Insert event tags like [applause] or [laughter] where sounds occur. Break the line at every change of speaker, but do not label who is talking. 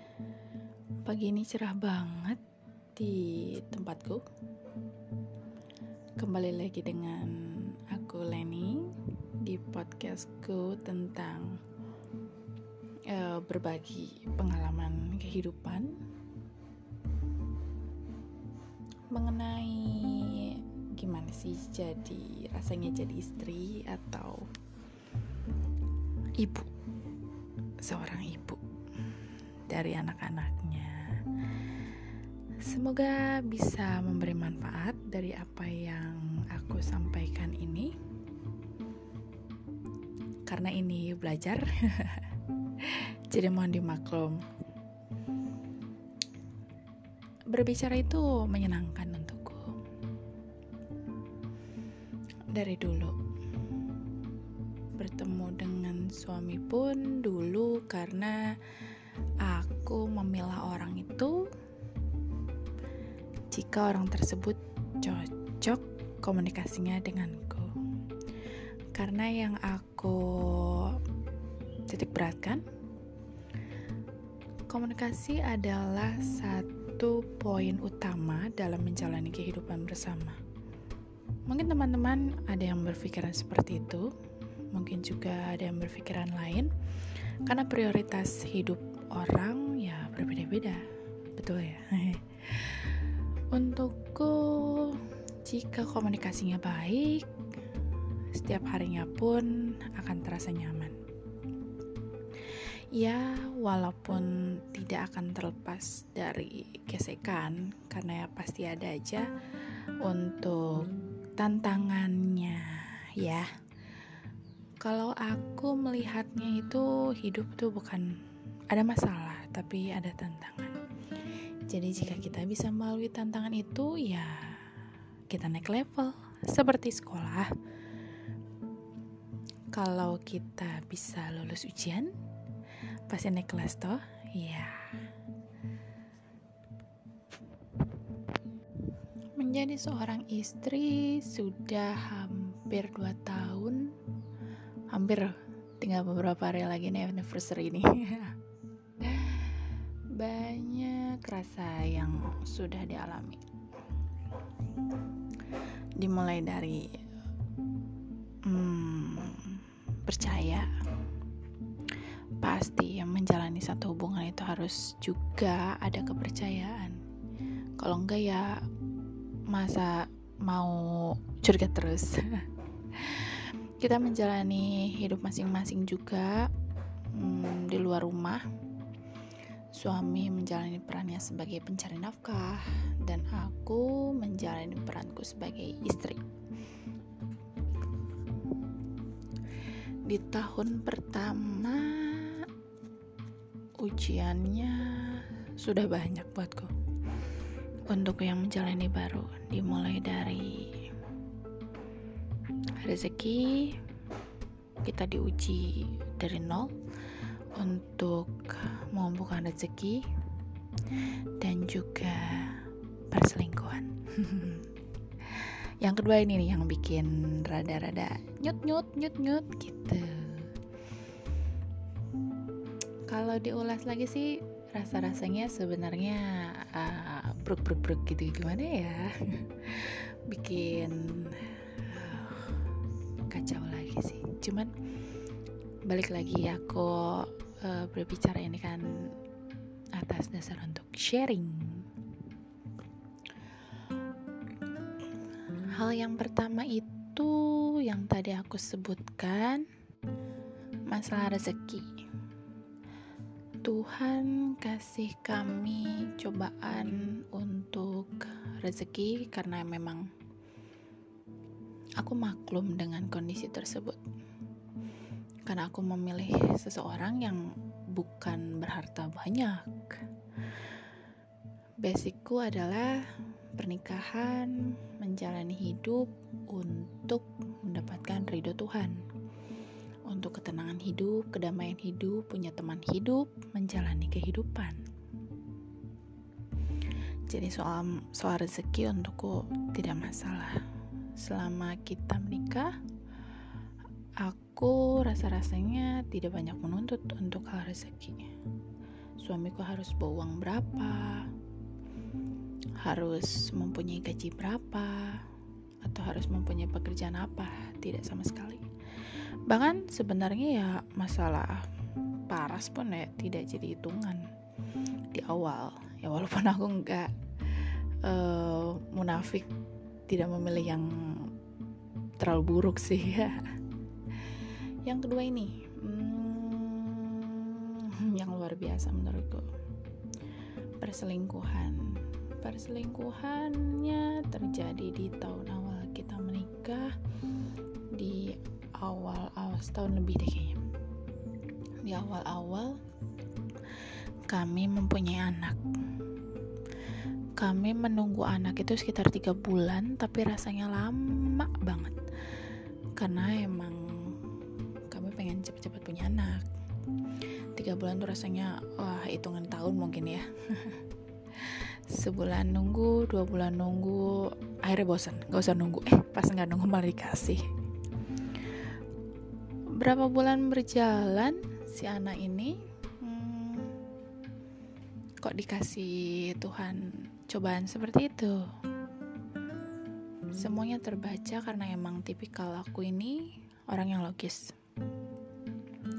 Pagi ini cerah banget di tempatku. Kembali lagi dengan aku Leni di podcastku tentang uh, berbagi pengalaman kehidupan mengenai gimana sih jadi rasanya jadi istri atau ibu seorang ibu dari anak-anaknya. Semoga bisa memberi manfaat dari apa yang aku sampaikan ini. Karena ini belajar. [laughs] Jadi mohon dimaklum. Berbicara itu menyenangkan untukku. Dari dulu bertemu dengan suami pun dulu karena aku memilah orang itu jika orang tersebut cocok komunikasinya denganku. Karena yang aku titik beratkan komunikasi adalah satu poin utama dalam menjalani kehidupan bersama. Mungkin teman-teman ada yang berpikiran seperti itu, mungkin juga ada yang berpikiran lain karena prioritas hidup orang ya berbeda-beda. Betul ya? [laughs] Untukku jika komunikasinya baik setiap harinya pun akan terasa nyaman. Ya walaupun tidak akan terlepas dari gesekan karena ya pasti ada aja untuk tantangannya ya. Kalau aku melihatnya itu hidup tuh bukan ada masalah, tapi ada tantangan. Jadi jika kita bisa melalui tantangan itu, ya kita naik level seperti sekolah. Kalau kita bisa lulus ujian, pasti naik kelas toh, ya. Menjadi seorang istri sudah hampir 2 tahun hampir tinggal beberapa hari lagi nih anniversary ini [laughs] banyak rasa yang sudah dialami. Dimulai dari hmm, percaya. Pasti yang menjalani satu hubungan itu harus juga ada kepercayaan. Kalau enggak ya masa mau curiga terus. [laughs] Kita menjalani hidup masing-masing juga hmm, di luar rumah. Suami menjalani perannya sebagai pencari nafkah, dan aku menjalani peranku sebagai istri. Di tahun pertama, ujiannya sudah banyak buatku. Untuk yang menjalani baru, dimulai dari rezeki kita diuji dari nol untuk mengumpulkan rezeki dan juga perselingkuhan. [laughs] yang kedua ini nih yang bikin rada-rada nyut nyut nyut nyut gitu. Kalau diulas lagi sih rasa-rasanya sebenarnya uh, bruk bruk bruk gitu gimana ya [laughs] bikin kacau lagi sih cuman balik lagi aku uh, berbicara ini kan atas dasar untuk sharing hal yang pertama itu yang tadi aku sebutkan masalah rezeki Tuhan kasih kami cobaan untuk rezeki karena memang aku maklum dengan kondisi tersebut. Karena aku memilih seseorang yang bukan berharta banyak. Basicku adalah pernikahan, menjalani hidup untuk mendapatkan ridho Tuhan. Untuk ketenangan hidup, kedamaian hidup, punya teman hidup, menjalani kehidupan. Jadi soal soal rezeki untukku tidak masalah selama kita menikah, aku rasa-rasanya tidak banyak menuntut untuk hal rezeki. suamiku harus bawa uang berapa, harus mempunyai gaji berapa, atau harus mempunyai pekerjaan apa, tidak sama sekali. Bahkan sebenarnya ya masalah paras pun ya tidak jadi hitungan di awal. Ya walaupun aku nggak uh, munafik tidak memilih yang terlalu buruk sih ya. Yang kedua ini, hmm, yang luar biasa menurutku, perselingkuhan. Perselingkuhannya terjadi di tahun awal kita menikah, di awal-awal setahun lebih deh kayaknya. Di awal-awal kami mempunyai anak. Kami menunggu anak itu sekitar tiga bulan tapi rasanya lama banget. Karena emang pengen cepet-cepet punya anak. Tiga bulan tuh rasanya wah hitungan tahun mungkin ya. [laughs] Sebulan nunggu dua bulan nunggu akhirnya bosan. Gak usah nunggu. Eh pas nggak nunggu malah dikasih. Berapa bulan berjalan si anak ini? Hmm, kok dikasih Tuhan cobaan seperti itu. Semuanya terbaca karena emang tipikal aku ini orang yang logis.